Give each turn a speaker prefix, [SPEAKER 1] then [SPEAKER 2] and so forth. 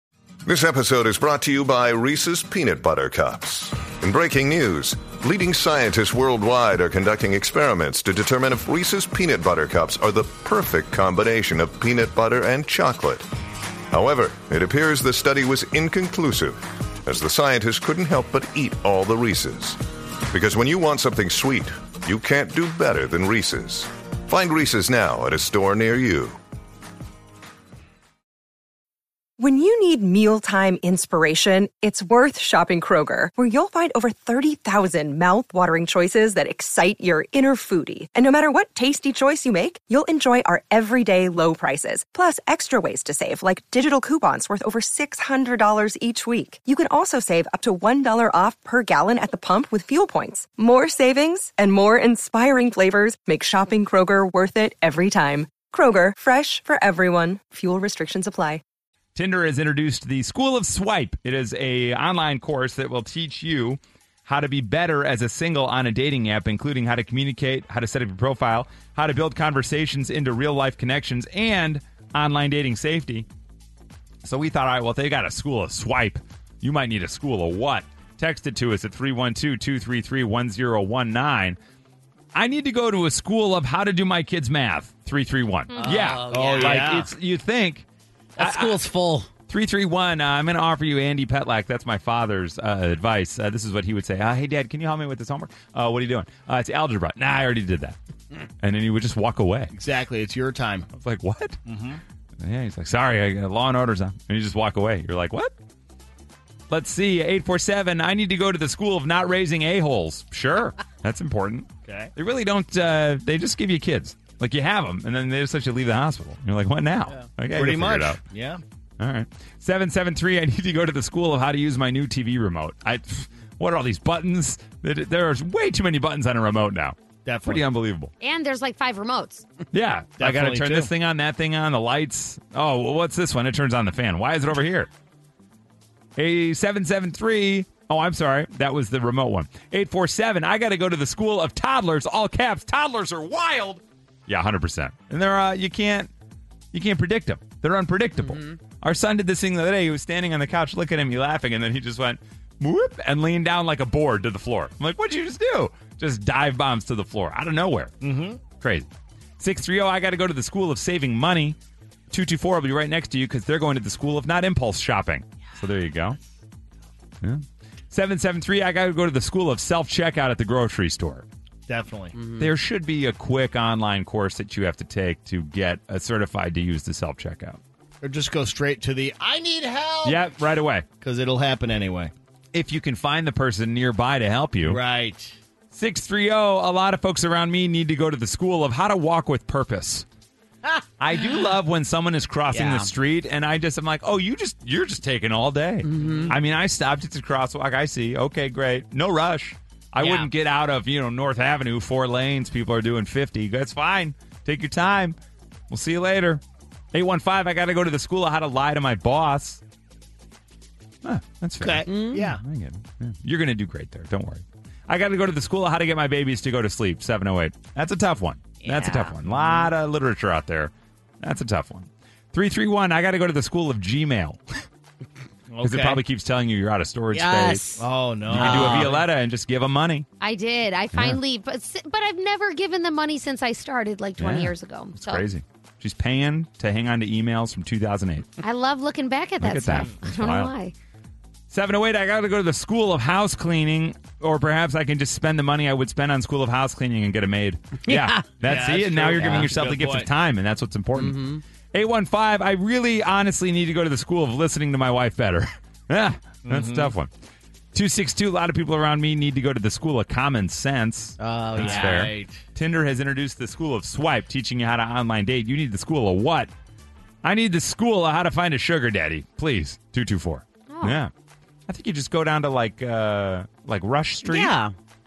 [SPEAKER 1] This episode is brought to you by Reese's Peanut Butter Cups. In breaking news, leading scientists worldwide are conducting experiments to determine if Reese's Peanut Butter Cups are the perfect combination of peanut butter and chocolate. However, it appears the study was inconclusive, as the scientists couldn't help but eat all the Reese's. Because when you want something sweet, you can't do better than Reese's. Find Reese's now at a store near you.
[SPEAKER 2] When you need mealtime inspiration, it's worth shopping Kroger, where you'll find over 30,000 mouthwatering choices that excite your inner foodie. And no matter what tasty choice you make, you'll enjoy our everyday low prices, plus extra ways to save, like digital coupons worth over $600 each week. You can also save up to $1 off per gallon at the pump with fuel points. More savings and more inspiring flavors make shopping Kroger worth it every time. Kroger, fresh for everyone. Fuel restrictions apply.
[SPEAKER 3] Tinder has introduced the School of Swipe. It is a online course that will teach you how to be better as a single on a dating app, including how to communicate, how to set up your profile, how to build conversations into real life connections, and online dating safety. So we thought, all right, well, if they got a school of swipe, you might need a school of what? Text it to us at 312 233 1019. I need to go to a school of how to do my kids' math. 331. yeah.
[SPEAKER 4] Oh,
[SPEAKER 3] like
[SPEAKER 4] yeah.
[SPEAKER 3] it's, you think.
[SPEAKER 4] That school's full.
[SPEAKER 3] 331, uh, I'm going to offer you Andy Petlak. That's my father's uh, advice. Uh, this is what he would say. Uh, hey, Dad, can you help me with this homework? Uh, what are you doing? Uh, it's algebra. Nah, I already did that. And then he would just walk away.
[SPEAKER 5] Exactly. It's your time.
[SPEAKER 3] I was like, what? Mm-hmm. Yeah, he's like, sorry, I, uh, law and order's on. And you just walk away. You're like, what? Let's see, 847, I need to go to the school of not raising a-holes. Sure, that's important.
[SPEAKER 5] Okay.
[SPEAKER 3] They really don't, uh, they just give you kids. Like, you have them, and then they just let you leave the hospital. You're like, what now? Like, I gotta
[SPEAKER 5] Pretty
[SPEAKER 3] figure it
[SPEAKER 5] much.
[SPEAKER 3] out.
[SPEAKER 5] Yeah.
[SPEAKER 3] All right. 773, I need to go to the school of how to use my new TV remote. I pff, What are all these buttons? There- There's way too many buttons on a remote now.
[SPEAKER 5] Definitely.
[SPEAKER 3] Pretty unbelievable.
[SPEAKER 6] And there's like five remotes.
[SPEAKER 3] Yeah. I got to
[SPEAKER 5] Definitely,
[SPEAKER 3] turn
[SPEAKER 5] too.
[SPEAKER 3] this thing on, that thing on, the lights. Oh, well, what's this one? It turns on the fan. Why is it over here? A 773. Oh, I'm sorry. That was the remote one. 847. I got to go to the school of toddlers, all caps. Toddlers are wild. Yeah, 100%. And they're uh you can't you can't predict them. They're unpredictable. Our son did this thing the other day. He was standing on the couch looking at me laughing, and then he just went whoop and leaned down like a board to the floor. I'm like, what'd you just do? Just dive bombs to the floor out of nowhere. Mm-hmm. Crazy. 630, I got to go to the school of saving money. 224 will be right next to you because they're going to the school of not impulse shopping. So there you go. Yeah. 773, I got to go to the school of self checkout at the grocery store
[SPEAKER 5] Definitely.
[SPEAKER 3] there should be a quick online course that you have to take to get uh, certified to use the self checkout.
[SPEAKER 5] Or just go straight to the I need help.
[SPEAKER 3] Yep, right away.
[SPEAKER 5] Because it'll happen anyway.
[SPEAKER 3] If you can find the person nearby to help you.
[SPEAKER 5] Right.
[SPEAKER 3] 630, a lot of folks around me need to go to the school of how to walk with purpose. I do love when someone is crossing
[SPEAKER 4] Yeah.
[SPEAKER 3] the street and I just, I'm like, oh, you just, you're just taking all day.
[SPEAKER 5] Mm-hmm.
[SPEAKER 3] I mean, I stopped at the crosswalk. I see. Okay, great. No rush. I
[SPEAKER 4] Yeah.
[SPEAKER 3] wouldn't get out of, you know, North Avenue, four lanes. People are doing 50. That's fine. Take your time. We'll see you later. 815, I got to go to the school of how to lie to my boss. Huh, that's fair.
[SPEAKER 5] Okay. Yeah.
[SPEAKER 3] I get Mm-hmm. it. Yeah. You're going to do great there. Don't worry. I got to go to the school of how to get my babies to go to sleep. 708. That's a tough one. That's a tough one. A lot of literature out there. That's a tough one. 331. I got to go to the school of Gmail because
[SPEAKER 5] Okay.
[SPEAKER 3] it probably keeps telling you you're out of storage space.
[SPEAKER 4] Yes.
[SPEAKER 5] Oh no.
[SPEAKER 3] You can do a Violetta and just give them money.
[SPEAKER 6] I did. I finally, but s- but I've never given them money since I started like 20
[SPEAKER 3] Yeah.
[SPEAKER 6] years ago.
[SPEAKER 3] It's crazy. She's paying to hang on to emails from 2008.
[SPEAKER 6] I love looking back at
[SPEAKER 3] Look
[SPEAKER 6] that
[SPEAKER 3] at that.
[SPEAKER 6] stuff.
[SPEAKER 3] That's
[SPEAKER 6] I don't know
[SPEAKER 3] wild.
[SPEAKER 6] why.
[SPEAKER 3] 708, I got to go to the school of house cleaning, or perhaps I can just spend the money I would spend on school of house cleaning and get a maid. Yeah, that's
[SPEAKER 5] Yeah,
[SPEAKER 3] it.
[SPEAKER 5] that's
[SPEAKER 3] now
[SPEAKER 5] true.
[SPEAKER 3] you're giving
[SPEAKER 5] Yeah.
[SPEAKER 3] yourself
[SPEAKER 5] Good
[SPEAKER 3] the gift
[SPEAKER 5] point. Mm-hmm.
[SPEAKER 3] of time, and that's what's important. 815, I really honestly need to go to the school of listening to my wife better. yeah, that's
[SPEAKER 5] Mm-hmm.
[SPEAKER 3] a tough one. 262, a lot of people around me need to go to the school of common sense.
[SPEAKER 5] Oh,
[SPEAKER 3] that's
[SPEAKER 5] yeah.
[SPEAKER 3] fair.
[SPEAKER 5] Right.
[SPEAKER 3] Tinder has introduced the school of swipe, teaching you how to online date. You need the school of what?
[SPEAKER 4] Oh.
[SPEAKER 3] I need the school of how to find a sugar daddy, please. 224. Yeah. I think you just go down to like uh like Rush Street.
[SPEAKER 4] Yeah.